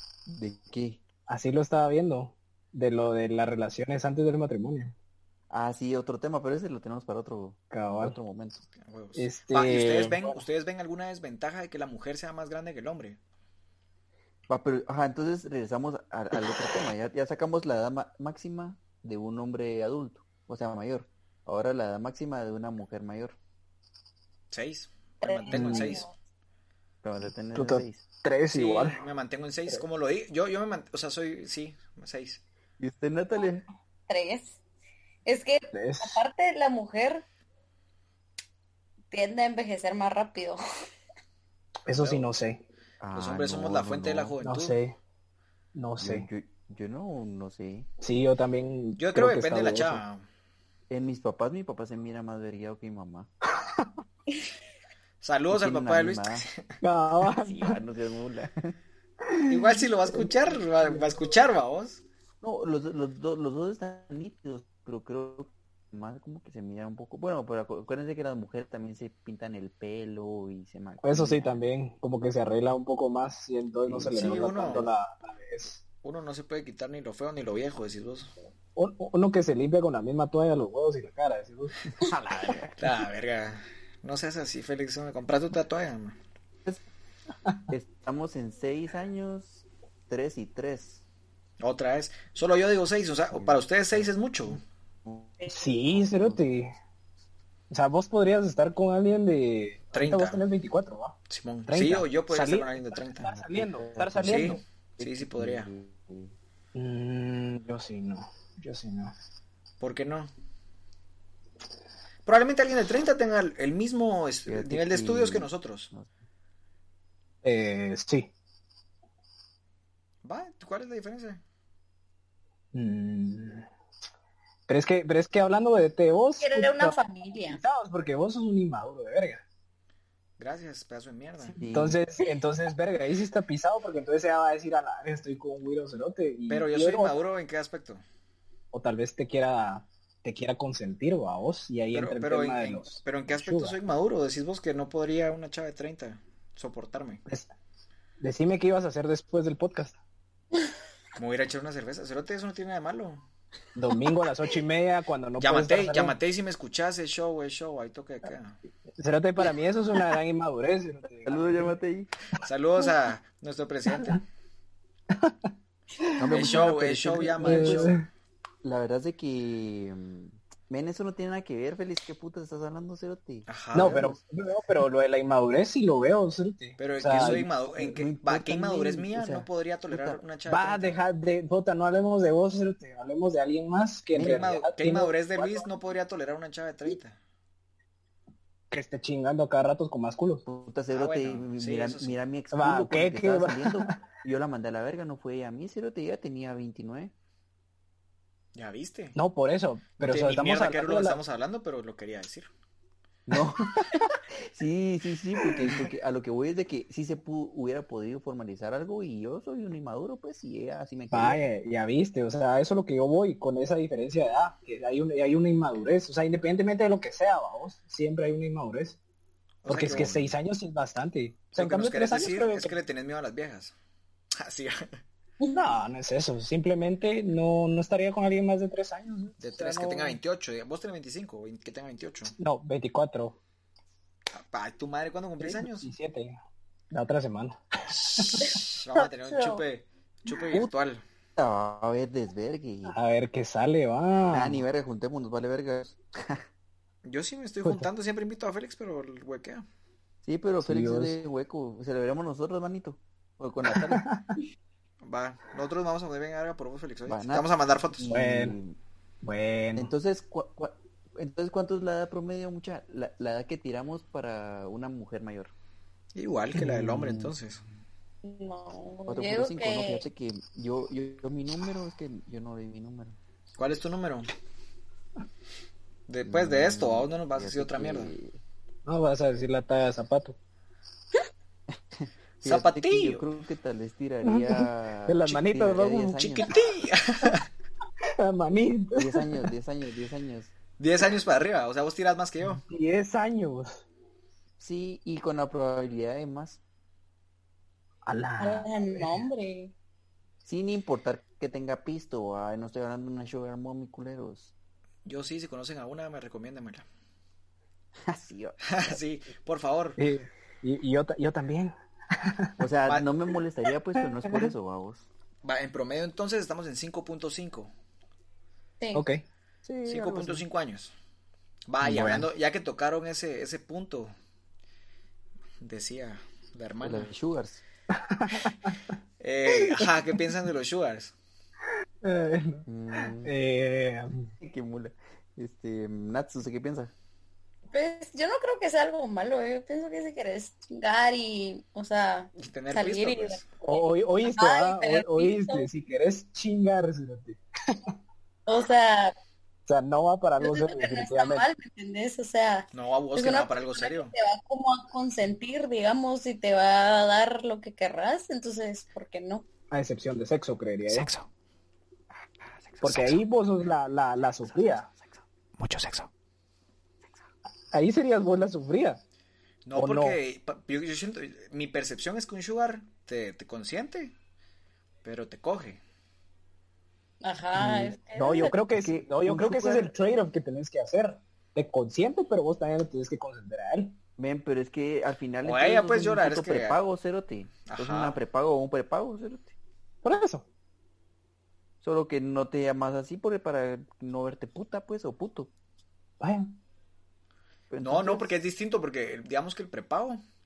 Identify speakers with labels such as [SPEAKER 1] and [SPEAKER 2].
[SPEAKER 1] ¿De qué?
[SPEAKER 2] Así lo estaba viendo. De lo de las relaciones antes del matrimonio.
[SPEAKER 1] Ah, sí, otro tema, pero ese lo tenemos para otro, para
[SPEAKER 2] Cabal.
[SPEAKER 1] otro momento.
[SPEAKER 3] A huevos.
[SPEAKER 2] Este,
[SPEAKER 3] Va, ¿y ustedes ven,
[SPEAKER 2] bueno.
[SPEAKER 3] ustedes ven alguna desventaja de que la mujer sea más grande que el hombre?
[SPEAKER 1] Va, pero, ajá, entonces regresamos a- al otro tema. Ya, ya sacamos la edad ma- máxima de un hombre adulto, o sea, mayor. Ahora la edad máxima de una mujer mayor.
[SPEAKER 3] Seis. Me mantengo en
[SPEAKER 2] Mm.
[SPEAKER 3] seis.
[SPEAKER 1] Pero ahora tenés
[SPEAKER 2] Puta.
[SPEAKER 1] seis.
[SPEAKER 2] Tres
[SPEAKER 3] Sí,
[SPEAKER 2] igual.
[SPEAKER 3] me mantengo en seis. Como lo digo, yo, yo me mantengo, o sea, soy, sí, seis.
[SPEAKER 1] ¿Y usted, Natalia?
[SPEAKER 4] Tres. Es que
[SPEAKER 2] Tres.
[SPEAKER 4] aparte la mujer tiende a envejecer más rápido.
[SPEAKER 2] Eso sí no sé.
[SPEAKER 3] Los
[SPEAKER 1] Ah,
[SPEAKER 3] hombres
[SPEAKER 1] no,
[SPEAKER 3] somos la
[SPEAKER 1] no,
[SPEAKER 3] fuente de la
[SPEAKER 1] no.
[SPEAKER 2] No
[SPEAKER 3] juventud.
[SPEAKER 2] sé. No
[SPEAKER 1] Yo-
[SPEAKER 2] sé.
[SPEAKER 1] Yo, yo no, no sé.
[SPEAKER 2] Sí, yo también.
[SPEAKER 3] Yo creo que
[SPEAKER 2] está
[SPEAKER 3] depende de la
[SPEAKER 2] dudoso.
[SPEAKER 3] chava.
[SPEAKER 1] En mis papás, mi papá se mira más vergueado que mi mamá.
[SPEAKER 3] Saludos al
[SPEAKER 1] Tiene una
[SPEAKER 3] papá de Luis.
[SPEAKER 1] mimada.
[SPEAKER 2] Cabal.
[SPEAKER 1] Sí, va, no seas mula.
[SPEAKER 3] Igual si lo va a escuchar, va, va a escuchar, va vos.
[SPEAKER 1] No, los, los, dos- los dos están nítidos, pero creo que más como que se miran un poco. Bueno, pero acu- acuérdense que las mujeres también se pintan el pelo y se maquillan.
[SPEAKER 2] Eso sí también. Como que se arregla un poco más y entonces no
[SPEAKER 1] Sí,
[SPEAKER 2] se le
[SPEAKER 3] sí,
[SPEAKER 2] nota
[SPEAKER 3] uno-
[SPEAKER 2] tanto la, la vez.
[SPEAKER 3] Uno no se puede quitar ni lo feo ni lo viejo, decís vos.
[SPEAKER 2] Un- Uno que se limpia con la misma toalla los huevos y la cara. decís vos.
[SPEAKER 3] La verga. No seas así, Félix. Me compras tu tatuaje. man.
[SPEAKER 1] Estamos en seis años, tres y tres.
[SPEAKER 3] Otra vez. Solo yo digo seis. O sea, para ustedes seis es mucho.
[SPEAKER 2] Sí, Cerote. O sea, vos podrías estar con alguien de... ahorita
[SPEAKER 3] 30.
[SPEAKER 2] Vos tenés 24, ¿va?
[SPEAKER 3] Simón.
[SPEAKER 2] 30.
[SPEAKER 3] Sí, o yo podría estar
[SPEAKER 2] Salir-
[SPEAKER 3] con alguien de 30.
[SPEAKER 2] Estar saliendo, estar
[SPEAKER 1] Sí.
[SPEAKER 2] saliendo.
[SPEAKER 3] Sí, sí, sí podría.
[SPEAKER 2] Mm, yo sí no. Yo sí no.
[SPEAKER 3] ¿Por qué no? Probablemente alguien de 30 tenga el- el mismo es-
[SPEAKER 1] Fíjate
[SPEAKER 3] nivel de estudios
[SPEAKER 1] que-
[SPEAKER 3] que nosotros.
[SPEAKER 2] Eh, sí.
[SPEAKER 3] ¿Va? ¿Cuál es la diferencia?
[SPEAKER 2] Mm. Pero es que, pero es que hablando de, de vos...
[SPEAKER 4] Quiere una
[SPEAKER 2] puta,
[SPEAKER 4] familia.
[SPEAKER 2] quitaos, porque vos sos un inmaduro de verga.
[SPEAKER 3] Gracias, pedazo de mierda.
[SPEAKER 1] Sí.
[SPEAKER 2] Entonces, entonces, verga, ahí sí está pisado porque entonces ella va a decir a la estoy con un Willow Cerote. y-
[SPEAKER 3] Pero yo
[SPEAKER 2] y
[SPEAKER 3] soy
[SPEAKER 2] luego-
[SPEAKER 3] maduro en qué aspecto.
[SPEAKER 2] o tal vez te quiera te quiera consentir ¿va, vos y ahí
[SPEAKER 3] Pero,
[SPEAKER 2] entra el
[SPEAKER 3] pero, en,
[SPEAKER 2] tema de
[SPEAKER 3] en-
[SPEAKER 2] los
[SPEAKER 3] pero en qué
[SPEAKER 2] los
[SPEAKER 3] aspecto
[SPEAKER 2] sugar.
[SPEAKER 3] soy maduro. Decís vos que no podría una chava de 30 soportarme.
[SPEAKER 2] Des- decime qué ibas a hacer después del podcast
[SPEAKER 3] Me voy a ir a echar una cerveza. Cerote, eso no tiene nada de malo.
[SPEAKER 2] domingo a las ocho y media cuando no puedes
[SPEAKER 3] llámate,
[SPEAKER 2] estar saliendo.
[SPEAKER 3] llámate y si me escuchas, es show, es show. Ahí toca acá.
[SPEAKER 2] Cerote, para mí eso es una gran inmadurez cerote.
[SPEAKER 1] Saludos, llámate ahí.
[SPEAKER 3] Saludos a nuestro presidente.
[SPEAKER 1] No, hombre, mucha
[SPEAKER 3] El show,
[SPEAKER 1] pena,
[SPEAKER 3] el
[SPEAKER 1] pero
[SPEAKER 3] show
[SPEAKER 2] Ah,
[SPEAKER 1] sí,
[SPEAKER 3] llama,
[SPEAKER 1] la-
[SPEAKER 3] el show.
[SPEAKER 1] La verdad es de que... mm, Men, eso no tiene nada que ver, Félix. ¿Qué puta estás hablando, Cerote?
[SPEAKER 3] Ajá.
[SPEAKER 2] no pero no, pero lo de la inmadurez sí lo veo cerote.
[SPEAKER 3] Pero
[SPEAKER 2] O
[SPEAKER 3] en
[SPEAKER 2] sea,
[SPEAKER 3] que soy inmaduro, en
[SPEAKER 1] no
[SPEAKER 3] que,
[SPEAKER 1] importa,
[SPEAKER 3] va, qué inmadurez
[SPEAKER 1] men,
[SPEAKER 3] mía,
[SPEAKER 1] o sea,
[SPEAKER 3] no podría tolerar
[SPEAKER 1] puta,
[SPEAKER 3] una
[SPEAKER 2] va
[SPEAKER 3] chava.
[SPEAKER 2] a
[SPEAKER 3] de 30.
[SPEAKER 2] dejar de puta no hablemos de vos cerote, hablemos de alguien más que en
[SPEAKER 3] Qué
[SPEAKER 2] realidad
[SPEAKER 3] inmadu- qué
[SPEAKER 2] tiene-
[SPEAKER 3] inmadurez de Luis no podría tolerar una chava de 30.
[SPEAKER 2] que esté chingando a cada rato con más culos
[SPEAKER 1] Puta cerote,
[SPEAKER 3] bueno,
[SPEAKER 1] mi-
[SPEAKER 3] sí,
[SPEAKER 1] mira,
[SPEAKER 3] eso sí.
[SPEAKER 1] mira mi ex
[SPEAKER 2] Va,
[SPEAKER 1] culo con
[SPEAKER 2] ¿qué,
[SPEAKER 1] el que
[SPEAKER 2] qué,
[SPEAKER 1] estaba
[SPEAKER 2] va?
[SPEAKER 1] saliendo. Yo la mandé a la verga, no fue a mí, cerote, ya tenía 29.
[SPEAKER 3] Ya viste.
[SPEAKER 2] no por eso pero o sea,
[SPEAKER 3] Tiene
[SPEAKER 2] estamos
[SPEAKER 3] mierda que era
[SPEAKER 2] hablando
[SPEAKER 3] lo que
[SPEAKER 2] de la-
[SPEAKER 3] estamos hablando, pero lo quería decir.
[SPEAKER 1] No. Sí, sí, sí, porque, porque a lo que voy es de que sí se pu- hubiera podido formalizar algo y yo soy un inmaduro, pues, y ella así me quedó.
[SPEAKER 2] Vaya, Ah, ya viste, o sea, eso es lo que yo voy con esa diferencia de edad, que hay, un- hay una inmadurez, o sea, independientemente de lo que sea, vamos, siempre hay una inmadurez,
[SPEAKER 3] O
[SPEAKER 2] porque
[SPEAKER 3] sea
[SPEAKER 2] es que seis años sí es bastante, o
[SPEAKER 3] lo
[SPEAKER 2] sea, en
[SPEAKER 3] que
[SPEAKER 2] cambio
[SPEAKER 3] nos querés
[SPEAKER 2] tres años
[SPEAKER 3] decir
[SPEAKER 2] creo
[SPEAKER 3] es
[SPEAKER 2] que-
[SPEAKER 3] que le tenés miedo a las viejas. Ah, Así,
[SPEAKER 2] no, no es eso, simplemente no, no estaría con alguien más de tres años, ¿no?
[SPEAKER 3] de
[SPEAKER 2] O sea,
[SPEAKER 3] tres que
[SPEAKER 2] no-
[SPEAKER 3] tenga 28. diga, Vos tenés 25, vein- que tenga 28.
[SPEAKER 2] No, 24,
[SPEAKER 3] Pa, tu madre, ¿cuándo cumplís años?
[SPEAKER 2] 17, la otra semana,
[SPEAKER 3] Vamos a tener un chupe, chupe virtual.
[SPEAKER 1] Ah, Va a haber desvergue.
[SPEAKER 2] A ver qué sale, va.
[SPEAKER 1] Ah, ni verga, juntémonos, vale verga.
[SPEAKER 3] Yo sí me estoy juntando, siempre invito a Félix, pero el huequea.
[SPEAKER 1] Sí, pero
[SPEAKER 2] Sí,
[SPEAKER 1] Félix
[SPEAKER 2] Dios.
[SPEAKER 1] es de hueco. Celebremos nosotros, manito. O con Natalia.
[SPEAKER 3] Va, nosotros vamos a poner bien verga por vos, Félix. ¿oíste?
[SPEAKER 1] Va,
[SPEAKER 3] Te
[SPEAKER 1] nada.
[SPEAKER 3] Vamos a mandar fotos.
[SPEAKER 1] Y-
[SPEAKER 2] Bueno. Bueno,
[SPEAKER 1] Entonces, cua- cua- entonces, ¿cuánto es la edad promedio, mucha? La, la edad que tiramos para una mujer mayor.
[SPEAKER 3] Igual que la del hombre,
[SPEAKER 2] Mm.
[SPEAKER 3] entonces.
[SPEAKER 4] No, yo digo
[SPEAKER 1] 4.5, no,
[SPEAKER 4] que
[SPEAKER 1] fíjate que yo, yo, yo mi número es que yo no di mi número.
[SPEAKER 3] ¿Cuál es tu número? Después de esto, a vos no nos vas a decir
[SPEAKER 1] Fíjate
[SPEAKER 3] otra mierda.
[SPEAKER 1] que-
[SPEAKER 2] no vas a decir la talla de zapato.
[SPEAKER 1] fíjate que
[SPEAKER 3] Zapatillo.
[SPEAKER 1] Yo creo que tal vez tiraría...
[SPEAKER 2] De las manitas,
[SPEAKER 1] tiraría
[SPEAKER 2] ¿no?
[SPEAKER 1] 10
[SPEAKER 2] Como
[SPEAKER 1] años.
[SPEAKER 3] Chiquitilla.
[SPEAKER 2] Manito,
[SPEAKER 1] 10 años, 10 años, 10 años.
[SPEAKER 3] 10 años para arriba, o sea, vos tirás más que yo.
[SPEAKER 2] 10 años.
[SPEAKER 1] Sí, y con la probabilidad de más,
[SPEAKER 2] Ala.
[SPEAKER 4] Ah, no, hombre.
[SPEAKER 1] sin importar que tenga pisto, ¿va? no estoy hablando de una sugar mommy culeros.
[SPEAKER 3] Yo sí, si conocen a una, me recomiéndamela.
[SPEAKER 1] Así, ¿va?
[SPEAKER 3] sí, por favor.
[SPEAKER 2] Y, y- y yo, ta- yo también.
[SPEAKER 1] o sea,
[SPEAKER 3] Va-
[SPEAKER 1] no me molestaría pues, pero no es por eso, vamos.
[SPEAKER 3] Va, en promedio entonces estamos en 5.5.
[SPEAKER 4] Sí.
[SPEAKER 2] Ok.
[SPEAKER 1] Sí, algo así.
[SPEAKER 3] 5.5 años. Va, y
[SPEAKER 2] Bueno.
[SPEAKER 3] hablando, ya que tocaron ese, ese punto, decía la
[SPEAKER 1] O
[SPEAKER 3] hermana.
[SPEAKER 1] las sugars.
[SPEAKER 3] Eh, ajá, ¿qué piensan de los sugars?
[SPEAKER 2] Eh,
[SPEAKER 1] Mm,
[SPEAKER 2] eh,
[SPEAKER 1] qué mula. Este, Natsu, ¿usted ¿qué piensa?
[SPEAKER 4] Pues yo no creo que sea algo malo, ¿eh? yo pienso que si querés chingar y, o sea,
[SPEAKER 3] Y tener
[SPEAKER 4] Salir
[SPEAKER 3] pisto,
[SPEAKER 4] y-
[SPEAKER 3] pues.
[SPEAKER 2] o- o- oíste,
[SPEAKER 4] Ay,
[SPEAKER 2] va,
[SPEAKER 4] pero
[SPEAKER 2] O- oíste,
[SPEAKER 4] listo.
[SPEAKER 2] si querés chingar, cerote.
[SPEAKER 4] o sea,
[SPEAKER 2] o sea, no va para
[SPEAKER 4] yo
[SPEAKER 2] algo
[SPEAKER 4] siento
[SPEAKER 2] serio,
[SPEAKER 4] que no está
[SPEAKER 2] definitivamente.
[SPEAKER 4] mal, ¿me entendés? O sea,
[SPEAKER 3] No, a vos
[SPEAKER 4] Es
[SPEAKER 3] que no
[SPEAKER 4] una
[SPEAKER 3] va para algo serio.
[SPEAKER 4] te va como a consentir, digamos, y te va a dar lo que querrás, entonces, ¿por qué no?
[SPEAKER 2] A excepción de sexo, creería yo. Porque ahí vos sos la, la, la sufrida.
[SPEAKER 3] Mucho sexo.
[SPEAKER 2] Ahí serías vos la sufrida.
[SPEAKER 3] No,
[SPEAKER 2] ¿O no?
[SPEAKER 3] porque pa- Yo, yo siento, mi percepción es que un sugar te, te consiente, pero te coge.
[SPEAKER 4] Ajá,
[SPEAKER 2] Mm,
[SPEAKER 4] es que-
[SPEAKER 2] No, yo creo que,
[SPEAKER 1] es que
[SPEAKER 2] sí, no, yo
[SPEAKER 1] un
[SPEAKER 2] creo que ese es
[SPEAKER 1] sugar-
[SPEAKER 2] el trade-off que tenés que hacer. Te consiente, pero vos también lo tienes que concentrar a él.
[SPEAKER 1] Ven, pero es que al final
[SPEAKER 3] O
[SPEAKER 1] entonces,
[SPEAKER 3] ella,
[SPEAKER 1] es
[SPEAKER 3] pues,
[SPEAKER 1] un
[SPEAKER 3] llorar,
[SPEAKER 1] puto
[SPEAKER 3] es que-
[SPEAKER 1] prepago, cerote. Es
[SPEAKER 3] Ajá.
[SPEAKER 1] una prepago o un prepago, cerote.
[SPEAKER 2] Por eso.
[SPEAKER 1] Solo que no te llamas así porque para no verte puta, pues, o puto.
[SPEAKER 2] Vaya.
[SPEAKER 1] Pero
[SPEAKER 3] No, no,
[SPEAKER 1] entonces,
[SPEAKER 3] porque es distinto, porque digamos que el prepago